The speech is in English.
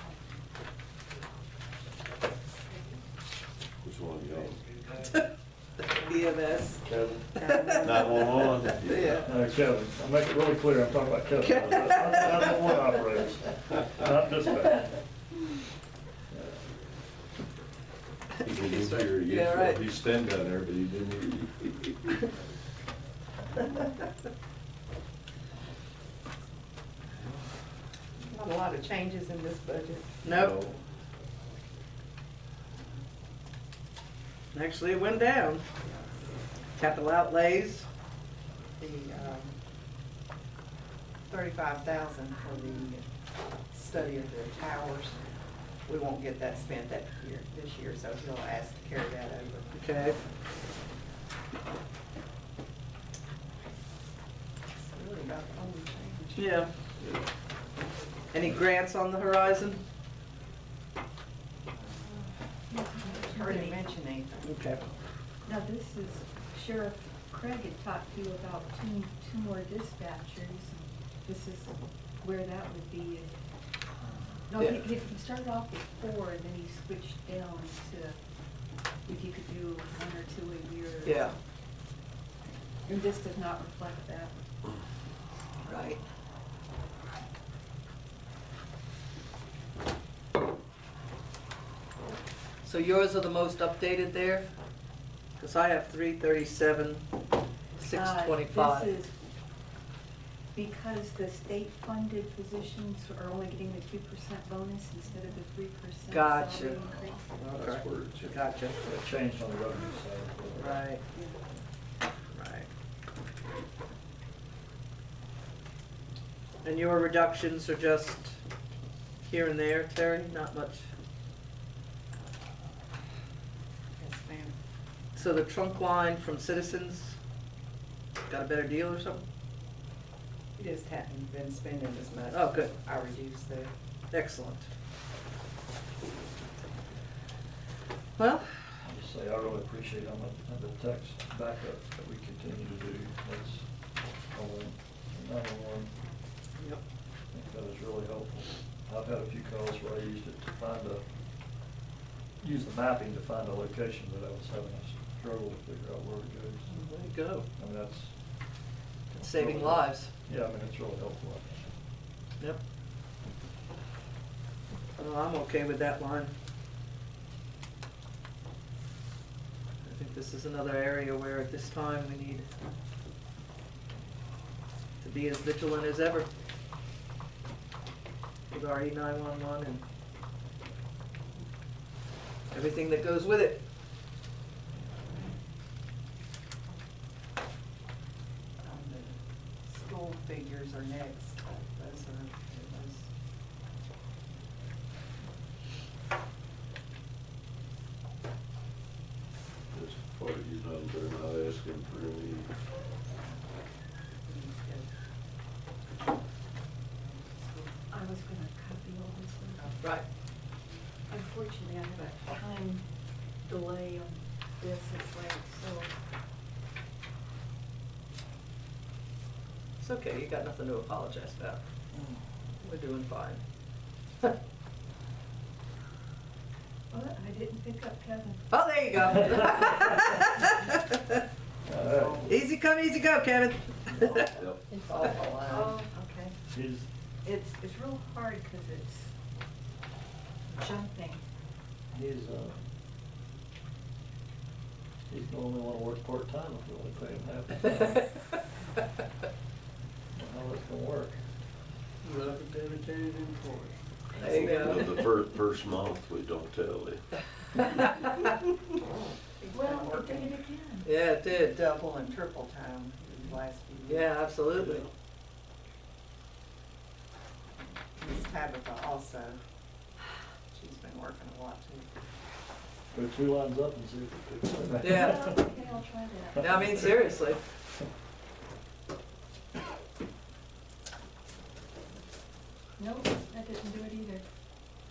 911. Yeah. No, Kelly, I make it really clear, I'm talking about Kelly. I'm not- I'm not one operator, not dispatch. He didn't hear you. Yeah, right. He's standing down there, but he didn't hear you. Not a lot of changes in this budget. Nope, actually it went down. Capital outlays, The um, thirty-five thousand for the study of the towers, we won't get that spent that year, this year, so he'll ask to carry that over. okay. That's really about the only change. Yeah. Any grants on the horizon? Already mentioned anything. Okay. Now, this is Sheriff Craig had talked to you about two, two more dispatchers. This is where that would be. if- No, Yeah. he, he started off with four and then he switched down to if you could do one or two a year. Yeah, And this does not reflect that. right. So yours are the most updated there? Because I have three thirty-seven, six Uh, This twenty-five. is because the state funded positions are only getting the two percent bonus instead of the three percent. Gotcha. That's where it's at. Gotcha, It changed on the revenue side. right, right. And your reductions are just here and there, Terry, not much? Yes, ma'am. So the trunk line from Citizens got a better deal or something? We just hadn't been spending as much. Oh, good. I reduced the um, Excellent. Well, I just say, I really appreciate how much of the tax backup that we continue to do. That's all, number one, yep, I think that is really helpful. I've had a few calls where I used it to find a, use the mapping to find a location that I was having a struggle to figure out where it goes. there you go. I mean, that's. It's saving lives. Yeah, I mean, it's really helpful. I think. Yep. Well, I'm okay with that line. I think this is another area where at this time we need to be as vigilant as ever with our E nine one one and everything that goes with it. Um, the School figures are next, but those are, those. As far as you know, they're not asking for any, I was gonna copy all this one. Right. Unfortunately, I have a time delay on this, it's like, so, It's okay, you got nothing to apologize about. We're doing fine. oh, I didn't pick up Kevin. Oh, there you go. All right. Easy come, easy go, Kevin. yep. It's all Uh, Oh, okay. Is, It's, it's real hard because it's jumping. He's, uh, he's the only one to work part-time if you only pay him half. the time. How that's gonna work? Love a dedicated employee. There you Well, go. The first, first month, we don't tell them. Well, it did it again. Yeah, it did. Double and triple time in the last few years. Yeah, absolutely. Miss Tabitha also, she's been working a lot too. Go two lines up and see if it picks up. Yeah. Well, Okay, I'll try that. No, I mean, seriously. Nope, that didn't do it